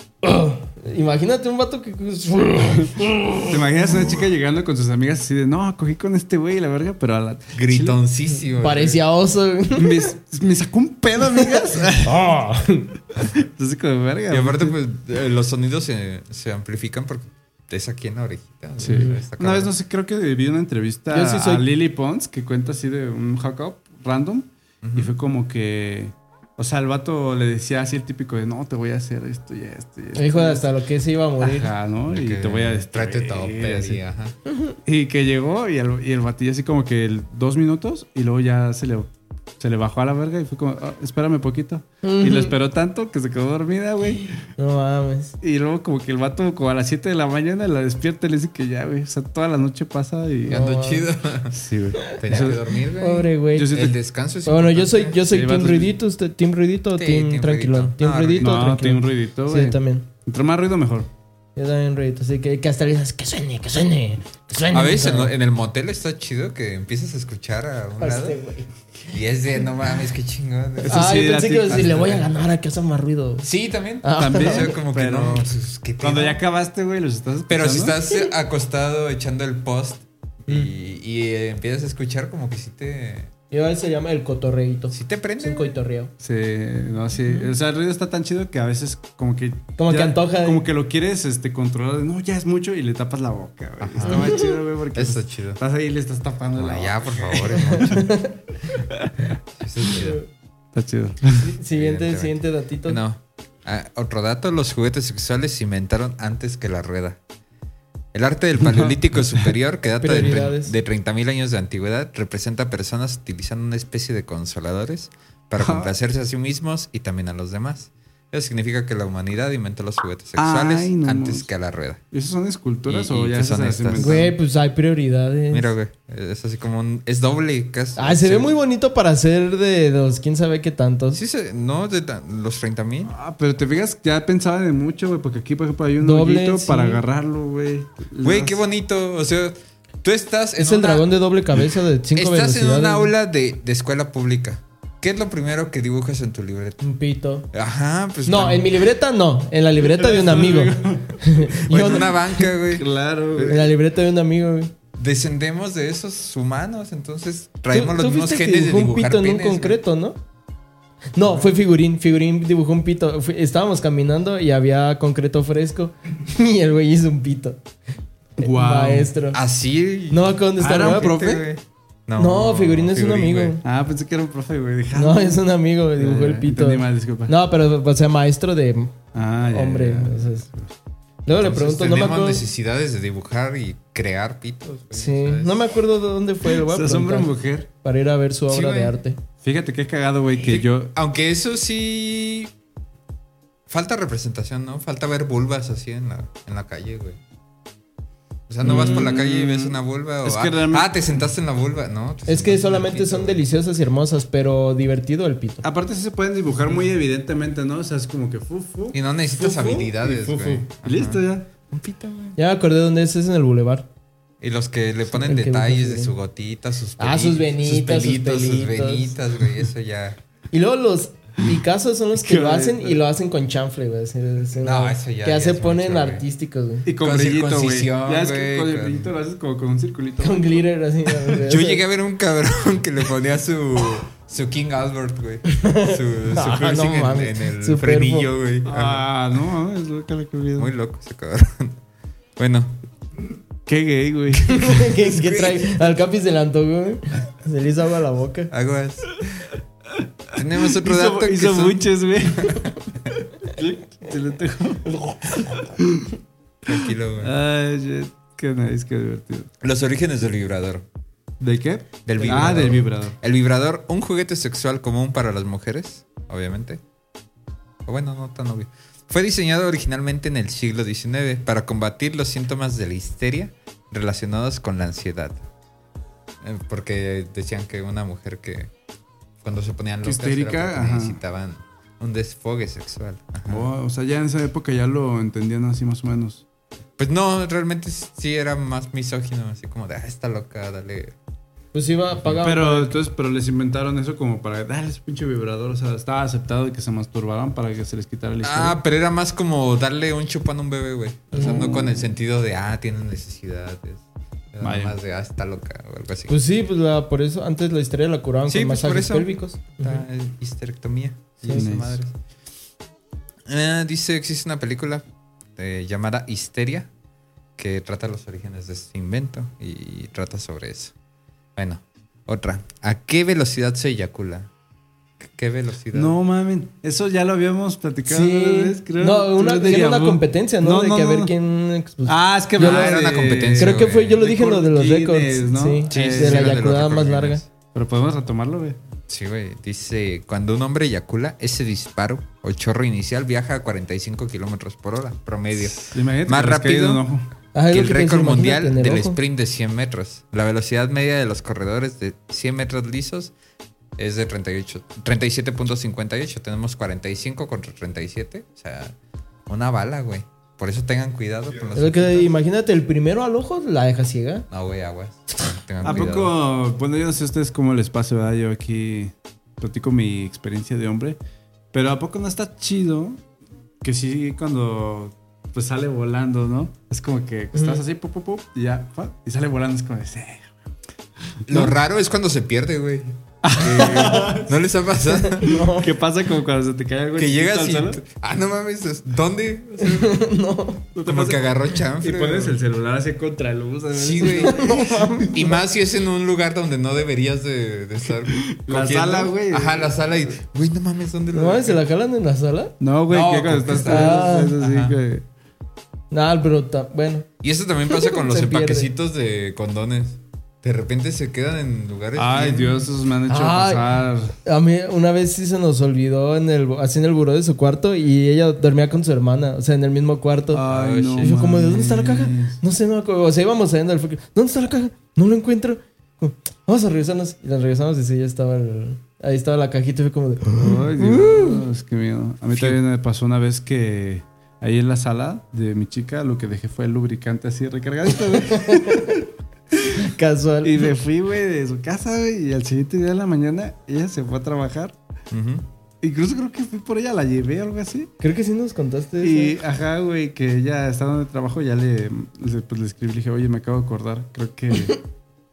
Imagínate un vato que... ¿Te imaginas una chica llegando con sus amigas así de, no, cogí con este güey y la verga, pero a la... Gritoncísimo. Parecía oso. güey. Me, me sacó un pedo, amigas. Entonces, como verga. Y aparte, pues, eh, los sonidos se, se amplifican porque es aquí en la orejita. Sí. Una vez, no sé, creo que vi una entrevista Yo sí soy- a Lily Pons que cuenta así de un hookup random. Y fue como que. O sea, el vato le decía así el típico de no, te voy a hacer esto y esto y esto. Hijo de hasta lo que se iba a morir. Ajá, ¿no? Y te voy a destruir, Trate todo, así. ajá. Y que llegó y el, y el batillo así como que el- dos minutos y luego ya se le, se le bajó a la verga y fue como, "Ah, espérame poquito. Y lo esperó tanto que se quedó dormida, güey. No mames. Y luego como que el vato como a las 7 de la mañana la despierta y le dice que ya, güey. O sea, toda la noche pasa y... Y ando No. chido. Sí, güey. Tenía que Eso- dormir, güey. Pobre güey. Yo sí El descanso es Bueno, yo soy, importante. yo soy Sí, Team vatos- Ruidito. ¿Usted Team Ruidito o Sí, Team team Tranquilón? ruidito. Team No, Ruidito o No, tiene un Tranquilón. ruidito, Sí, güey. yo también. Entre más ruido, mejor. Yo también ruidito. Así que, que hasta le dices que suene, que suene, que suene. A veces en, no lo- en el motel está chido que empiezas a escuchar a un lado. Este güey. Y es de, no mames, qué chingón. Eso Ah, sí, yo la pensé que tip- iba a decir, le voy a ganar a que haga más ruido. Sí, también. Ah. También. O sea, como que pero no, pues, ¿qué Cuando pedo? ya acabaste, güey, los estás Pero si escuchando. estás eh, acostado echando el post y, Mm. y, eh, empiezas a escuchar, como que sí te, Y ahora se llama el cotorreito. sí te Es prende. un güey. cotorreo. Sí, no, sí. O sea, el ruido está tan chido que a veces como que... Como que antoja. Como que lo quieres este, controlar. No, ya es mucho y le tapas la boca, güey. Está más chido, güey, porque... Eso pues, está chido. Estás ahí y le estás tapando la Ah, boca. ya, por favor. es mucho. Eso es chido. Está chido. Siguiente, Evidentemente. siguiente datito. No. Ah, otro dato, los juguetes sexuales se inventaron antes que la rueda. El arte del paleolítico superior, que data de, tre- Prioridades. de 30.000 años de antigüedad, representa personas utilizando una especie de consoladores para complacerse a sí mismos y también a los demás. Eso significa que la humanidad inventó los juguetes sexuales Ay, no antes mames. que la rueda. ¿Y ¿Esas son esculturas ¿Y- o y ya qué se son las estas? inventaron? Güey, pues hay prioridades. Mira, güey, es así como un... Es doble. casi. Ah, se ve Sí. muy bonito para ser de los quién sabe qué tantos. Sí, se- no, de tan- los 30.000. Ah, pero te fijas, ya pensaba de mucho, güey, porque aquí, por ejemplo, hay un Doble, hoyito sí. para agarrarlo, güey. Güey, Las- qué bonito. O sea, tú estás... en es el una- dragón de doble cabeza de cinco Estás en velocidades. un aula de, de escuela pública. ¿Qué es lo primero que dibujas en tu libreta? Un pito. Ajá, pues. No, en mi libreta no. En la libreta de un amigo. o en Yo- una banca, güey. Claro, güey. en la libreta de un amigo, güey. Descendemos de esos humanos, entonces traemos Tú- los tú mismos fuiste el que genes de dibujó un dibujar pito en un penes, güey. concreto, ¿no? No, fue figurín. Figurín dibujó un pito. Fue- estábamos caminando y había concreto fresco. Y el güey hizo un pito. El Guau. Maestro. Ah, Así. No, ¿a dónde está Ah, era el un profe? profe. güey. No, Figurín es un amigo. güey. Ah, pensé que era un profe, güey. Dije, ah, No, es un amigo que Ah, dibujó Ya, el ya, pito. entendí mal, disculpa. No, pero o sea, maestro de Ah, ya, hombre. ya. entonces. Luego le Eh, Entonces, pregunto, no me tenemos acuerdo. necesidades de dibujar y crear pitos. güey, Sí, ¿sabes? no me acuerdo de dónde fue. Le voy a ¿Estás hombre o preguntar mujer? para ir a ver su obra Sí, de güey. arte. Fíjate que es cagado, güey, que yo. Aunque eso sí. Falta representación, ¿no? Falta ver vulvas así en la, en la calle, güey. O sea, no vas por la calle y ves una vulva o. Mm, Es que ah, realmente- ah, te sentaste en la vulva. No. te Es que sentaste en solamente el son pito, güey. deliciosas y hermosas, pero divertido el pito. Aparte, sí se pueden dibujar muy evidentemente, ¿no? O sea, es como que fu, fu. Y no necesitas fu, fu, y habilidades, fu, fu. güey. Y Listo ya. Un pito, güey. Ya me acordé dónde es, es en el bulevar. Y los que le ponen El que detalles dibujas, de su gotita, sus Ah, sus venitas, sus sus pelitos. venitas, güey. Eso ya. Y luego los Picasso son los que Qué lo hacen bonito. y lo hacen con chanfle, güey. así, así, No, güey, eso ya- Que ya ya se es ponen mucho, güey. artísticos, güey. Y con, Con brillito, güey. circuncisión, Ya es que güey, con el con- brillito lo haces como con un circulito. Con glitter, así. güey, Yo así. llegué a ver un cabrón que le ponía su, su King Albert, güey. Su, No, su piercing no en- mames, en, el su frenillo, güey. Ajá. Ah, no, es lo que le he Muy loco ese cabrón. Bueno, Qué gay, güey. ¿Qué, qué trae? Al Capi se le antojó, güey. Se le hizo agua a la boca. aguas. Tenemos otro hizo dato que hizo son- buches, güey. Se lo tengo. Tranquilo, güey. Ay, shit. Qué nice, qué divertido. Los orígenes del vibrador. ¿De qué? Del Ah, vibrador. del vibrador. El vibrador, un juguete sexual común para las mujeres, obviamente. O bueno, no tan obvio. Fue diseñado originalmente en el siglo XIX para combatir los síntomas de la histeria relacionados con la ansiedad. Eh, Porque decían que una mujer que cuando se ponían Que locas era histérica, porque ajá. necesitaban un desfogue sexual. Ajá. Oh, o sea, ya en esa época ya lo entendían así más o menos. Pues no, realmente sí era más misógino, así como de, ah, está loca, dale. Pues iba, pagaba. Pero entonces, pero les inventaron eso como para darles pinche vibrador. O sea, estaba aceptado que se masturbaban para que se les quitara el Ah, pero era más como darle un chupón a un bebé, güey. O sea, no con el sentido de, ah, tienen necesidades. Era Mm. Vaya. más de, ah, está loca o algo así. Pues sí, pues la, por eso antes la histeria la curaban Sí, con pues, por masajes eso. pélvicos. Está en histerectomía. Sí, Esa nice. madre. Eh, dice, existe una película eh, llamada Histeria que trata los orígenes de este invento y trata sobre eso. Bueno, otra. ¿A qué velocidad se eyacula? ¿Qué velocidad? No mamen, eso ya lo habíamos platicado Sí. una vez, creo. No, una, Creo de era una Yahoo. competencia, ¿no? de que a ver no. quién expuso. Ah, es que Ah, hablaba era una de- competencia, Creo que fue, yo lo de dije en lo de los Corquines, récords. ¿no? Sí, Sí, Eh, de sí, era la de los eyaculada más récords larga. Guinness. Pero podemos retomarlo, güey. Sí, güey. Dice, cuando un hombre eyacula, ese disparo o chorro inicial viaja a 45 kilómetros por hora, promedio. Imagínate Más que les caiga rápido. un ojo. Ajá, que Ah, es lo el que te decía, récord imagínate en mundial el del ojo. sprint de 100 metros. La velocidad media de los corredores de 100 metros lisos es de 38 37.58. Tenemos 45 contra 37. O sea, una bala, güey. Por eso tengan cuidado con los Es lo que, ojitos. imagínate, el primero al ojo la deja ciega. No, güey, aguas. Tengan ¿A cuidado. poco? Bueno, yo no sé ustedes cómo les pase, ¿verdad? Yo aquí platico mi experiencia de hombre. Pero ¿a poco no está chido que sí cuando pues sale volando, ¿no? Es como que estás así, pop, pop, pop, y ya, fa, y sale volando. Es como de, "Sí". Lo raro es cuando se pierde, güey. Eh, ¿No les ha pasado? ¿Qué pasa como cuando se te cae algo? Que chiquito llegas al y. suelo? Ah, no mames, ¿dónde? O sea, ¿No te como pasa? que agarró chanfle. Y pones güey. el celular así contra luz. ¿sabes? Sí, güey. y más si es en un lugar donde no deberías de, de estar. La cogiendo. sala, güey. Ajá, la sala y. Güey, no mames, ¿dónde ¿No mames, se la jalan en la sala? No, güey, No, que cuando porque estás está- es así, Ajá. güey. Nah, pero ta- bueno. Y eso también pasa con los Se pierde. empaquecitos de condones. De repente se quedan en lugares. Ay, bien- Dios, esos me han hecho Ay. pasar. A mí una vez sí se nos olvidó en el, así en el buró de su cuarto y ella dormía con su hermana, o sea, en el mismo cuarto. Ay, Ah, no. y yo como, ¿de dónde está la mames. caja? No sé, no me acuerdo. O sea, íbamos saliendo del foco. ¿Dónde está la caja? No lo encuentro. Como, Vamos a regresarnos. Y nos regresamos y sí, ya estaba el- ahí estaba la cajita y fue como de... Ay, Dios, qué miedo. A mí también me pasó una vez que ahí en la sala de mi chica lo que dejé fue el lubricante así recargadito, güey. Casual. y me fui, güey, de su casa, güey. Y al siguiente día de la mañana ella se fue a trabajar. Ujú. Incluso creo que fui por ella, la llevé o algo así. Creo que sí nos contaste Y eso. ajá, güey, que ella estaba en el trabajo, ya le, le- pues, le escribí, le dije, oye, me acabo de acordar, creo que,